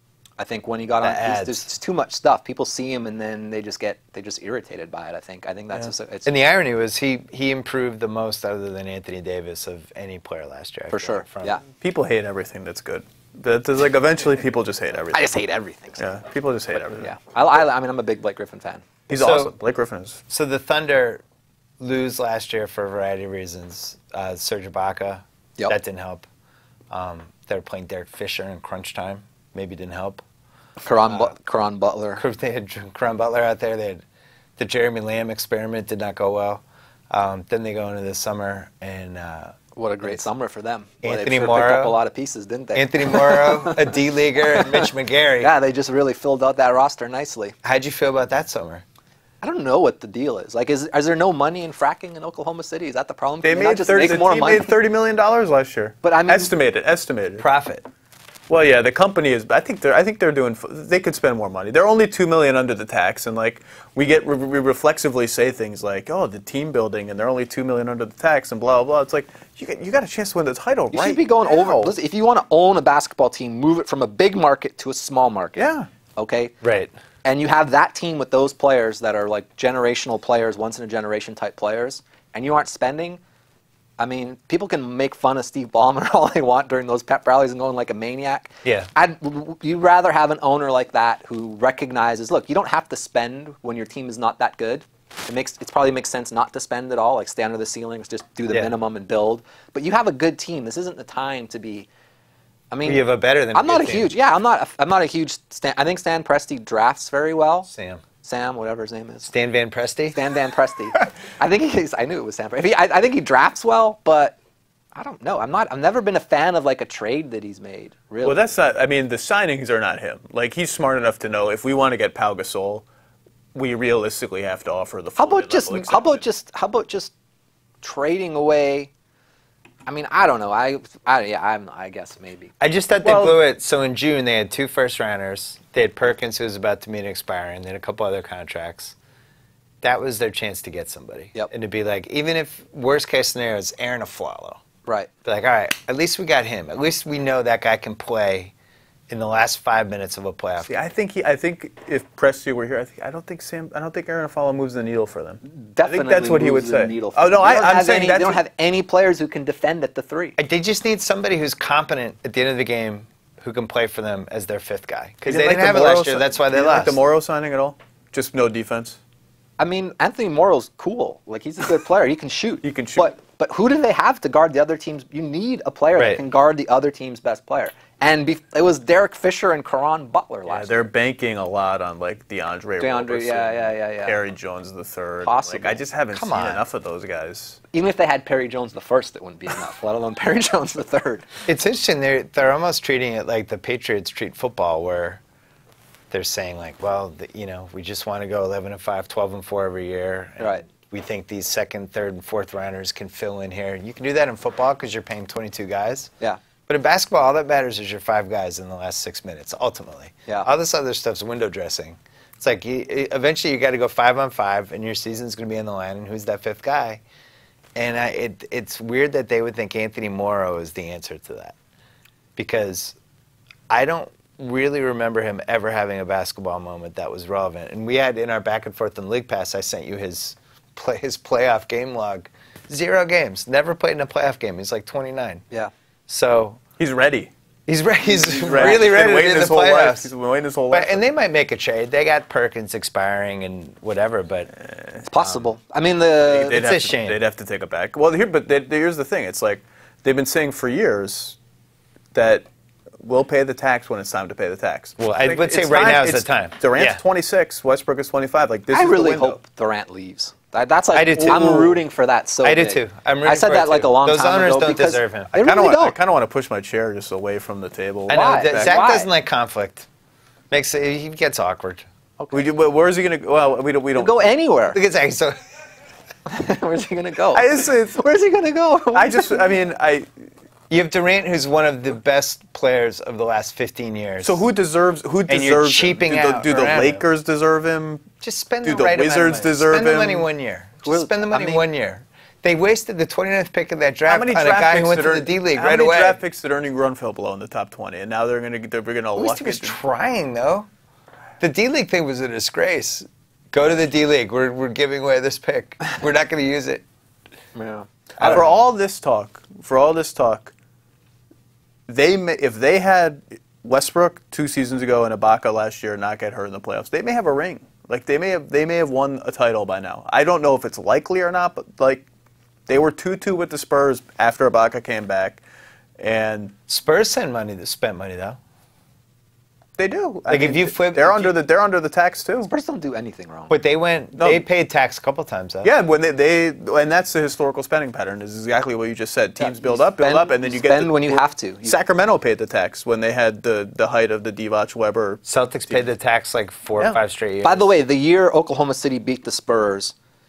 I think when he got The on, he's, ads. there's just too much stuff. People see him and then they just get they just irritated by it. I think. I think that's Yeah. just a, it's And the irony was he he improved the most other than Anthony Davis of any player last year. I for sure. like, from- Yeah, people hate everything that's good. That- There's like eventually people just hate everything. I just hate everything. so- Yeah, people just hate everything. yeah. I, I, I mean, I'm a big Blake Griffin fan. He's So- awesome. Blake Griffin is. So the Thunder lose last year for a variety of reasons. Uh, Serge Ibaka, Yep. that didn't help. Um, they were playing Derek Fisher in crunch time. Maybe didn't help. Caron, Uh, Bu- Caron Butler. They had Caron Butler out there. They had the Jeremy Lamb experiment did not go well. Um, then they go into the summer and uh, What a great summer for them. Anthony they sure picked up Morrow. a lot of pieces, didn't they? Anthony Morrow, a D leaguer, and Mitch McGary. yeah, they just really filled out that roster nicely. How'd you feel about that summer? I don't know what the deal is. Like, is, is there no money in fracking in Oklahoma City? Is that the problem? They Can not made just thirty. make The more team money. made thirty million dollars last year. But I mean- estimated, estimated. Profit. Well, yeah, the company is. I think they're. I think they're doing. They could spend more money. They're only two million under the tax, and like we get, we we reflexively say things like, "Oh, the team building," and they're only two million under the tax, and blah blah. blah. It's like you got you got a chance to win the title, You right? should be going now. over. Listen, if you want to own a basketball team, move it from a big market to a small market. Yeah. Okay. Right. And you have that team with those players that are like generational players, once in a generation type players, and you aren't spending. I mean, people can make fun of Steve Ballmer all they want during those pep rallies and going like a maniac. Yeah. I'd you'd rather have an owner like that who recognizes, look, you don't have to spend when your team is not that good. It makes it probably makes sense not to spend at all, like stay under the ceilings, just do the Yeah. minimum and build. But you have a good team. This isn't the time to be. I mean, You have a better than I'm not a good huge. Yeah, I'm not. A, I'm not a huge. Stan, I think Stan Presti drafts very well. Sam. Sam, whatever his name is. Stan Van Presti? Stan Van Presti. I think he's. I knew it was Stan. Presti. If he, I, I think he drafts well, but I don't know. I'm not. I've never been a fan of like a trade that he's made. Really. Well, that's not. I mean, the signings are not him. Like he's smart enough to know if we want to get Pau Gasol, we realistically have to offer the. how about just? mid-level How about just? How about just trading away? I mean, I don't know. I. I yeah. I'm. I guess maybe. I just thought Well- they blew it. So in June, they had two first rounders. They had Perkins, who was about to meet an expiring, and then a couple other contracts. That was their chance to get somebody. Yep. And to be like, even if worst case scenario is Arron Afflalo, Right. be like, all right, at least we got him. At least we know that guy can play in the last five minutes of a playoff. See, I think he. I think if Presti were here, I, think, I don't think Sam. I don't think Arron Afflalo moves the needle for them. Definitely. I think that's what he would moves the say. needle oh no, I, don't I'm have saying any, that's they don't have any players who can defend at the three. Uh, they just need somebody who's competent at the end of the game who can play for them as their fifth guy. Because You they like didn't the have it last year. That's why they didn't lost. Like the Morrow signing at all? Just no defense. I mean, Anthony Morrow's cool. Like he's a good player. He can shoot. He can shoot. But but who do they have to guard the other team's? You need a player Right. that can guard the other team's best player. And be, it was Derek Fisher and Caron Butler last. Yeah, last. they're banking a lot on like DeAndre. DeAndre, Roberson, yeah, yeah, yeah, yeah. Perry Jones the third. Possible. Like I just haven't Come seen on. enough of those guys. Even if they had Perry Jones the first, it wouldn't be enough. let alone Perry Jones the third. It's interesting. They're they're almost treating it like the Patriots treat football, where they're saying like, well, the, you know, we just want to go 11 and 5, 12 and 4 every year. and Right. We think these second, third, and fourth rounders can fill in here. You can do that in football because you're paying 22 guys. Yeah. But in basketball, all that matters is your five guys in the last six minutes. Ultimately, Yeah. All this other stuff's window dressing. It's like you, eventually you got to go five on five, and your season's going to be on the line. And who's that fifth guy? And I, it, it's weird that they would think Anthony Morrow is the answer to that, because I don't really remember him ever having a basketball moment that was relevant. And we had in our back and forth in League Pass, I sent you his play, his playoff game log. Zero games, never played in a playoff game. He's like 29. Yeah. So He's ready. he's ready. He's Ready. really He's ready to waiting be in the his whole life. playoffs. He's been waiting his whole life. And they might make a trade. They got Perkins expiring and whatever. But eh, It's possible. I mean, the they'd It's have a to, shame. They'd have to take it back. Well, here, but they, here's the thing: it's like they've been saying for years that we'll pay the tax when it's time to pay the tax. Well, I Like, would say it's right time- now is the time. Durant's Yeah. 26, Westbrook is 25. Like this I is really the window. hope Durant leaves. That, that's like I do too. I'm rooting for that so. I do big. too. I'm rooting I said for that like too. a long Those time owners ago don't because deserve him. I I kind of really want. I kind of want to push my chair just away from the table. I know Why? that Zach Why? doesn't like conflict. Makes it, he gets awkward. We do, but where is he going to? Well, we don't. We don't Go anywhere. Look at Zach. So Where's he gonna go? I just, Where's he gonna go? I just. I mean, I. you have Durant, who's one of the best players of the last 15 years. So who deserves? Who And deserves? you're him? cheaping do the, out do the around him. Lakers deserve him? just spend do the, the right amount of Wizards money. deserve Spend the money one year. Just Well, spend the I money mean- one year. They wasted the 29th pick of that draft many on a guy who went to the D League right away. how many draft picks did Ernie Grunfeld blow in the top 20? And now they're going to they're going to At least he was into. trying, though. The D League thing was a disgrace. Go to the D League. We're, we're giving away this pick. We're not going to use it. yeah. For know. all this talk, for all this talk, they may, if they had Westbrook two seasons ago and Ibaka last year not get hurt in the playoffs, they may have a ring. Like they may have they may have won a title by now. I don't know if it's likely or not, but like they were two two with the Spurs after Ibaka came back, and Spurs send money to spend money, though. They do. I Like, if you flip- they're under you- the they're under the tax too. Spurs don't do anything wrong. But they went, No. they paid tax a couple times, though. Yeah, when they, they and that's the historical spending pattern is exactly what you just said. Teams Yeah, build you up, build up, and then you, get spend the, when you have to. You- Sacramento paid the tax when they had the, the height of the Divac Webber. Celtics paid the tax like four Yeah. or five straight years. By the way, the year Oklahoma City beat the Spurs,